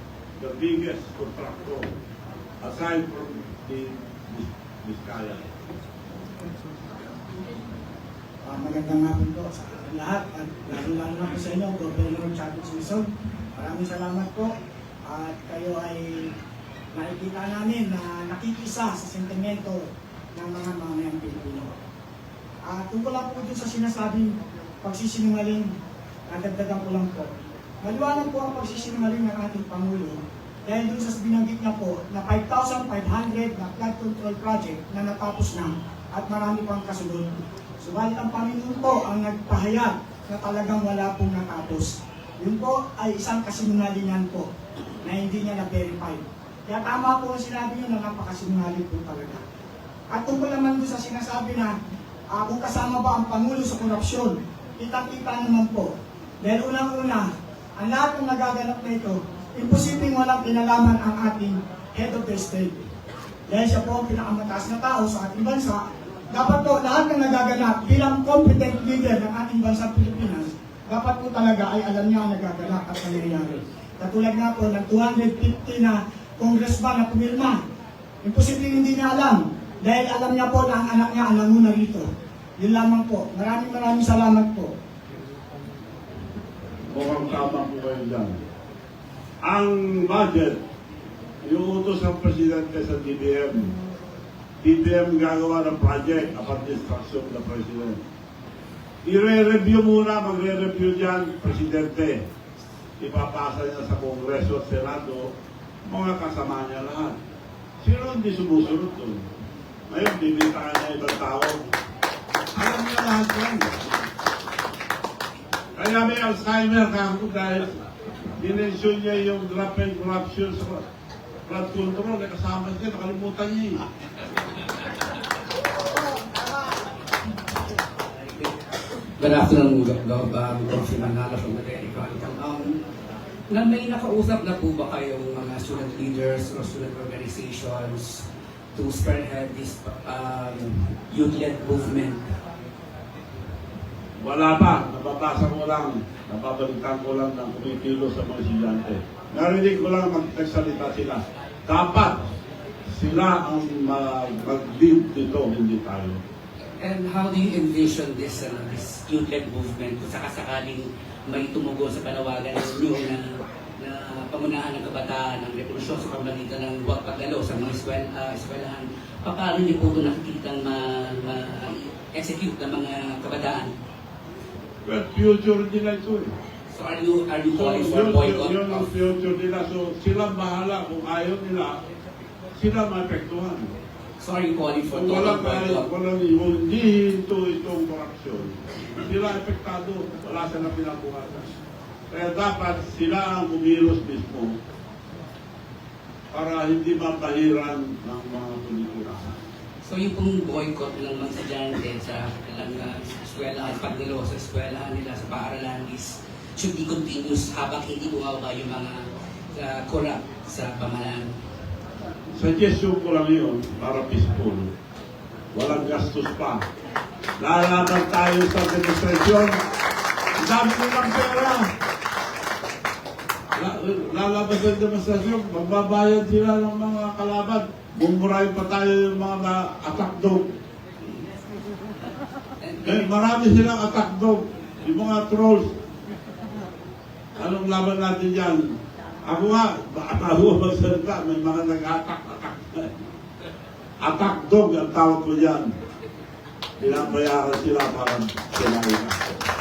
the biggest contractor aside from the Vizcaya. Uh, magandang hapon po sa lahat at lalo-lalo na po sa inyo, Governor Chavez Luzon. Maraming salamat po at kayo ay nakikita namin na nakikisa sa sentimento ng mga mamayang Pilipino. At tungkol lang po dun sa sinasabing pagsisinungaling, nadagdagan ko lang po. Maliwanag po ang pagsisinungaling ng ating Pangulo dahil dun sa binanggit niya po na 5,500 na flood control project na natapos na at marami pang kasunod. Subalit ang Panginoon po ang nagpahayag na talagang wala pong natapos. Yun po ay isang kasinungalingan po na hindi niya na-verify. Kaya tama po ang sinabi niyo na napakasinungaling po talaga. At tungkol naman doon sa sinasabi na ah, kung kasama ba ang Pangulo sa korupsyon, kitang-kita naman po. Dahil unang-una, ang lahat ng nagaganap na ito, imposibleng walang kinalaman ang ating head of the state. Dahil siya po ang pinakamataas na tao sa ating bansa, dapat po lahat ng nagaganap bilang competent leader ng ating bansa Pilipinas, dapat po talaga ay alam niya ang nagaganap at nangyayari. Katulad nga po ng 250 na congressman na pumirma, imposible hindi niya alam dahil alam niya po na ang anak niya ang nanguna rito. Yun lamang po. Maraming maraming salamat po. Mukhang tama po kayo dyan. Ang budget, iuutos ng Presidente sa DBM. DBM gagawa ng project upon instruction ng President. I-re-review muna, magre-review dyan, Presidente. Ipapasa niya sa Kongreso at Senado, mga kasama niya lahat. Sino hindi sumusunod doon? Ngayon, bibitahan niya ibang tao. Alam niya lahat yan. Kaya may Alzheimer ka ako dahil dinensyon niya yung draft and corruption sa flood control. Kaya kasama siya, nakalimutan niya eh. Good afternoon, um, Congressman Nala from the Chronicle. Um, na may nakausap na po ba kayong mga student leaders or student organizations to spearhead this um, youth-led movement? Wala pa. Nababasa ko lang. Napabalitan ko lang ng kumikilo sa mga estudyante. Narinig ko lang mag nagsalita sila. Dapat sila ang ma- mag-lead dito, hindi tayo. And how do you envision this, uh, this youth-led movement kung sakasakaling may tumugon sa panawagan ninyo na, na pamunahan ng kabataan ng revolusyon sa pamamagitan ng huwag pagdalo sa mga eskwel, uh, eskwelahan? Paano niyo po ito nakikitang ma-execute ng mga kabataan? Well, future nila ito eh. So are you are you So, calling for yun, boycott yun ang future nila. So, sila bahala. Kung ayaw nila, sila maapektuhan. so are you calling for total walang, boycott? walang hindi hinto itong korupsyon, sila apektado, wala silang pinabuhasan. Kaya dapat sila ang kumilos mismo para hindi mapahiran ng mga tulikura. So yung pong boycott ng mga estudyante sa kanilang uh, eskwelahan, pagdalo sa eskwelahan nila sa paaralan is should be continuous habang hindi bumaba yung mga uh, corrupt sa pamahalaan. Suggestion ko lang yun para peaceful. Walang gastos pa. Lalaban tayo sa demonstrasyon. Ang dami nilang pera. La- Lalaban sa demonstrasyon, magbabayad sila ng mga kalaban. Bumurahin pa tayo mga na-attack dog. Eh, marami silang attack dog. Yung mga trolls. Anong laban natin dyan? Ako nga, ako magsalita, may mga nag-attack, attack. Dog ang tawag ko dyan. Pinabayaran sila para sinabi ka.